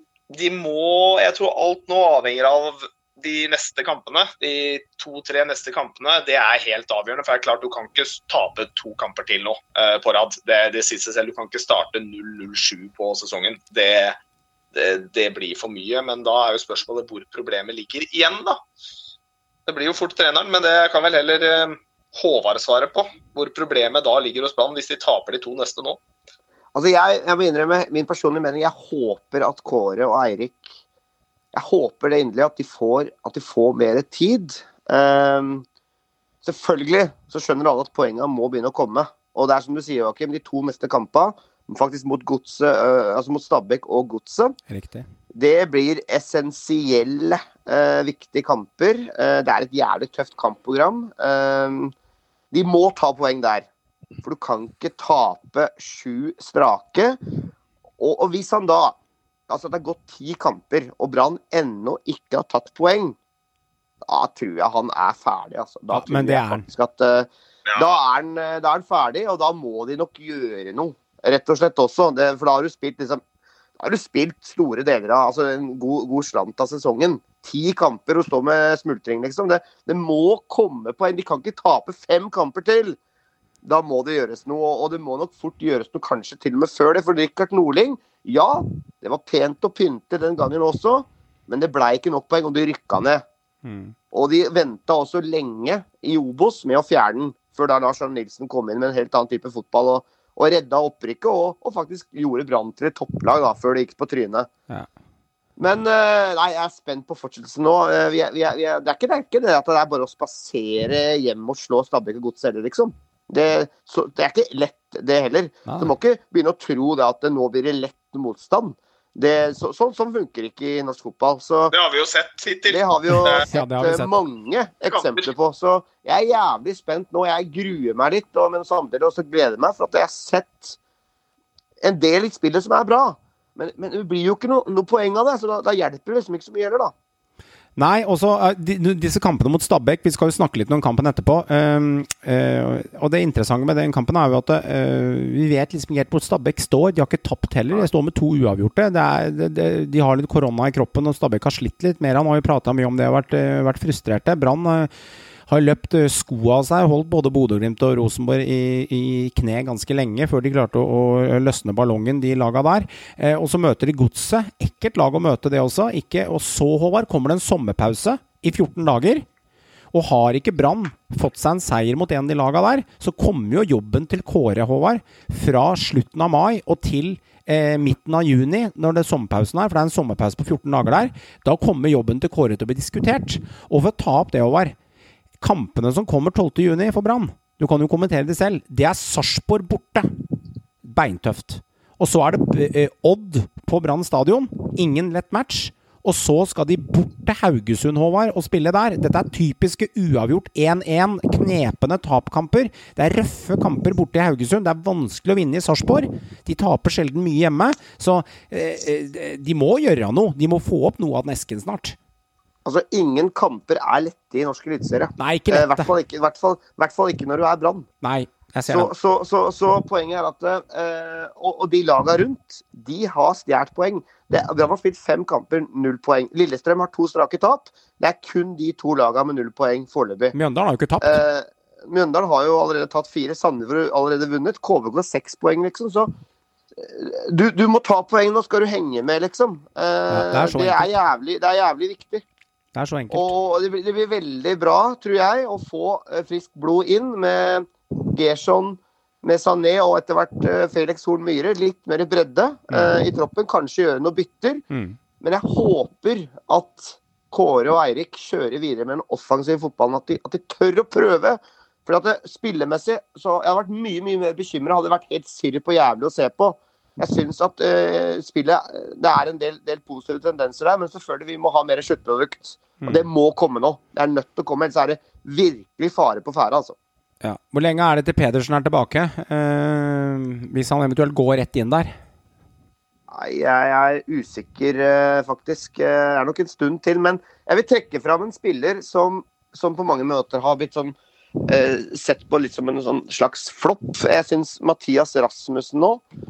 de må Jeg tror alt nå avhenger av de neste kampene, de to-tre neste kampene, det er helt avgjørende. For det er klart du kan ikke tape to kamper til nå uh, på rad. Det, det sier seg selv. Du kan ikke starte 0-0-7 på sesongen. Det, det, det, blir for mye. Men da er jo spørsmålet hvor problemet ligger igjen, da. Det blir jo fort treneren, men det kan vel heller uh, Håvard svare på. Hvor problemet da ligger hos Brann hvis de taper de to neste nå. Altså jeg, jeg må innrømme min personlige mening. Jeg håper at Kåre og Eirik jeg håper det inderlig at de får, at de får mer tid. Um, selvfølgelig så skjønner alle at poengene må begynne å komme. Og det er som du sier, Joakim, de to neste kampene, faktisk mot, godse, uh, altså mot Stabæk og Godset, det blir essensielle uh, viktige kamper. Uh, det er et jævlig tøft kampprogram. Eh, de må ta poeng der. For du kan ikke tape sju strake. Og, og hvis han da Altså det har gått ti kamper, og Brann ennå ikke har tatt poeng, da tror jeg han er ferdig, altså. Da tror men det jeg er han. faktisk at ja. da, er han, eh, da er han ferdig, og da må de nok gjøre noe, rett og slett også. Det, for da har du spilt liksom da har du spilt store deler av altså en god, god slant av sesongen. Ti kamper og stå med smultring, liksom. Det, det må komme poeng. De kan ikke tape fem kamper til. Da må det gjøres noe, og det må nok fort gjøres noe kanskje til og med før det. For Rikard Norling, ja, det var pent å pynte den gangen også, men det blei ikke nok poeng, og de rykka ned. Mm. Og de venta også lenge i Obos med å fjerne den, før da Lars Arne Nilsen kom inn med en helt annen type fotball og, og redda opprykket, og, og faktisk gjorde Brann til et topplag da, før det gikk på trynet. Ja. Men eh, nei, jeg er spent på fortsettelsen nå. Eh, Vi er, vi er, vi er, det, er ikke, det er ikke det at det er bare å spasere hjem og slå Stabæk og Godset heller, liksom. Det, så, det er ikke lett, det heller. Nei. Du må ikke begynne å tro det at det nå blir det lett motstand. Det, så, sånn, sånn funker ikke i norsk fotball. Så Det har vi jo sett hittil. det har vi jo sett, Ja, vi sett. mange eksempler på. Så jeg er jævlig spent nå. Jeg gruer meg litt, og, men samtidig også gleder meg. For at jeg har sett en del i spillet som er bra. Men, men det blir jo ikke noe, noe poeng av det, så da, da hjelper det liksom ikke så mye heller, da. Nei, også eh, disse kampene mot Stabæk Vi skal jo snakke litt om kampen etterpå. Um, eh, og det interessante med den kampen er jo at eh, vi vet liksom ikke helt hvor Stabæk står. De har ikke tapt heller. De står med to uavgjorte. Er, de har litt korona i kroppen, og Stabæk har slitt litt mer. Han har jo prata mye om det og vært, vært frustrerte. Brann har løpt eh, skoa av seg, holdt både Bodø-Glimt og Rosenborg i, i kne ganske lenge før de klarte å, å løsne ballongen, de laga der. Eh, og så møter de Godset. Ekkelt lag å møte, det også. Ikke, og så, Håvard, kommer det en sommerpause i 14 dager. Og har ikke Brann fått seg en seier mot en av de laga der, så kommer jo jobben til Kåre, Håvard, fra slutten av mai og til eh, midten av juni, når det er sommerpausen her, for det er en sommerpause på 14 dager der. Da kommer jobben til Kåre til å bli diskutert. Og for å ta opp det, Håvard Kampene som kommer 12.6 for Brann, du kan jo kommentere det selv, det er Sarpsborg borte. Beintøft. Og så er det eh, Odd på Brann stadion. Ingen lett match. Og så skal de bort til Haugesund, Håvard, og spille der. Dette er typiske uavgjort 1-1, knepende tapkamper. Det er røffe kamper borte i Haugesund. Det er vanskelig å vinne i Sarpsborg. De taper sjelden mye hjemme. Så eh, eh, de må gjøre noe. De må få opp noe av den esken snart. Altså, ingen kamper er lette i norsk eliteserie. Eh, I hvert fall ikke, når du er Brann. Så, det. så, så, så poenget er at eh, og, og de laga rundt, de har stjålet poeng. Det- Brann har spilt fem kamper, null poeng. Lillestrøm har to strake tap. Det er kun de to laga med null poeng foreløpig. Mjøndalen har jo ikke tapt. Eh, Mjøndalen har jo allerede tatt fire, Sandefjord har allerede vunnet. KVK har seks poeng, liksom. Så eh, du, du må ta poeng, nå skal du henge med, liksom. Eh, det er det, er jævlig, det er jævlig viktig. Det er så enkelt. Og det blir, det blir veldig bra, tror jeg, å få eh, friskt blod inn med Gerson, med Sané og etter hvert eh, Felix Horn Myhre. Litt mer bredde eh, i troppen. Kanskje gjøre noen bytter. Mm. Men jeg håper at Kåre og Eirik kjører videre med den offensive fotballen. At de, at de tør å prøve. For at det, spillemessig så Jeg hadde vært mye mye mer bekymra. Hadde vært helt sirr på jævlig å se på. Jeg syns at uh, spillet Det er en del, del positive tendenser der, men selvfølgelig vi må ha mer sluttprodukt. Og det må komme nå. Det er nødt til å komme, ellers er det virkelig fare på ferde, altså. Ja. Hvor lenge er det til Pedersen er tilbake? Uh, hvis han eventuelt går rett inn der? Nei, jeg er usikker, uh, faktisk. Det er nok en stund til. Men jeg vil trekke fram en spiller som, som på mange måter har blitt sånn sett på litt som en sånn slags flopp. Jeg syns Mathias Rasmussen nå,